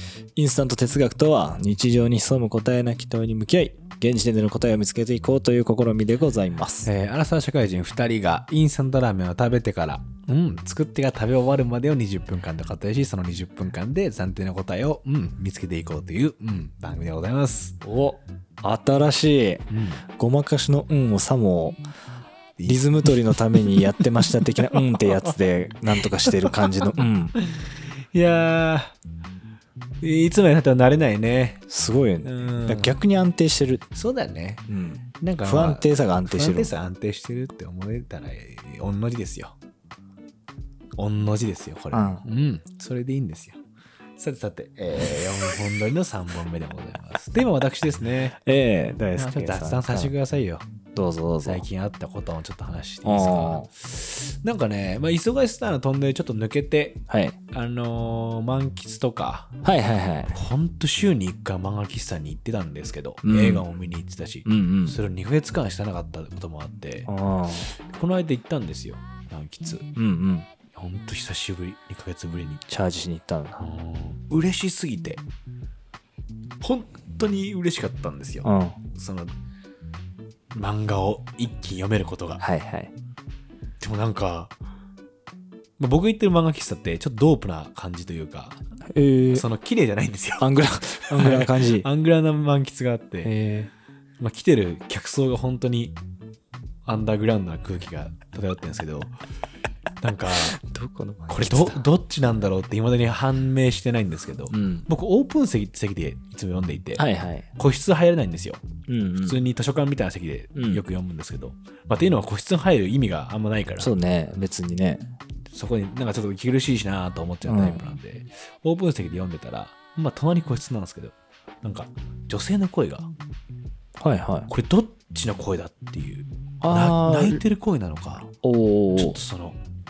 インスタント哲学とは日常に潜む答えなき問いに向き合い現時点での答えを見つけていこうという試みでございますえー、アラサー社会人2人がインスタントラーメンを食べてから、うん、作ってから食べ終わるまでを20分間で語りし、その20分間で暫定の答えを、うん、見つけていこうという、うん、番組でございます。お新しういん、ごまかしの「うん」をさもリズム取りのためにやってました的な「うん」ってやつでなんとかしてる感じの「うんいやー、いつまでたっても慣れないね。」すごいようねだからん、逆に安定してる、そうだね。うんなんか、不安定さが安定し不て安定るさ安定してるって思えたらおんの字ですよおんの字ですよこれうんうん、それでいいんですよさてさて、えー、4本撮りの3本目でございます で今私ですねええ大まあちょ輔っとさん雑談させてくださいよどうぞどうぞ最近あったことをちょっと話していいですかなんかね、まあ、忙しさの飛んでちょっと抜けてはい、あのー満喫とかはいはいはいほんと週に1回漫画喫茶に行ってたんですけど、うん映画も見に行ってたしう、んうんそれを2ヶ月間してなかったこともあって、ああこの間行ったんですよ満喫うんうんほんと久しぶり2ヶ月ぶりにチャージしに行ったんだ嬉しすぎて本当に嬉しかったんですようんはいその漫画を一気に読めることがはいでもなんかまあ僕言ってる漫画喫茶ってちょっとドープな感じというかええその綺麗じゃないんですよアングラアングラな感じアングラな満喫があって、えまあ、来てる客層が本当にアンダーグラウンドな空気が漂ってるんですけどなんかえどこのこれどどっちなんだろうっていまだに判明してないんですけど、うん僕オープン席席でいつも読んでいて、はいはい個室入れないんですようん普通に図書館みたいな席でうんよく読むんですけど、まあ、っていうのは個室に入る意味があんまないからそそうね別にねこになんかちょっと息苦しいしなと思っちゃうタイプなんで、オープン席で読んでたらまあ隣個室なんですけどなんか女性の声がはいはいこれどっちの声だっていうなああ泣いてる声なのかおちょっおとその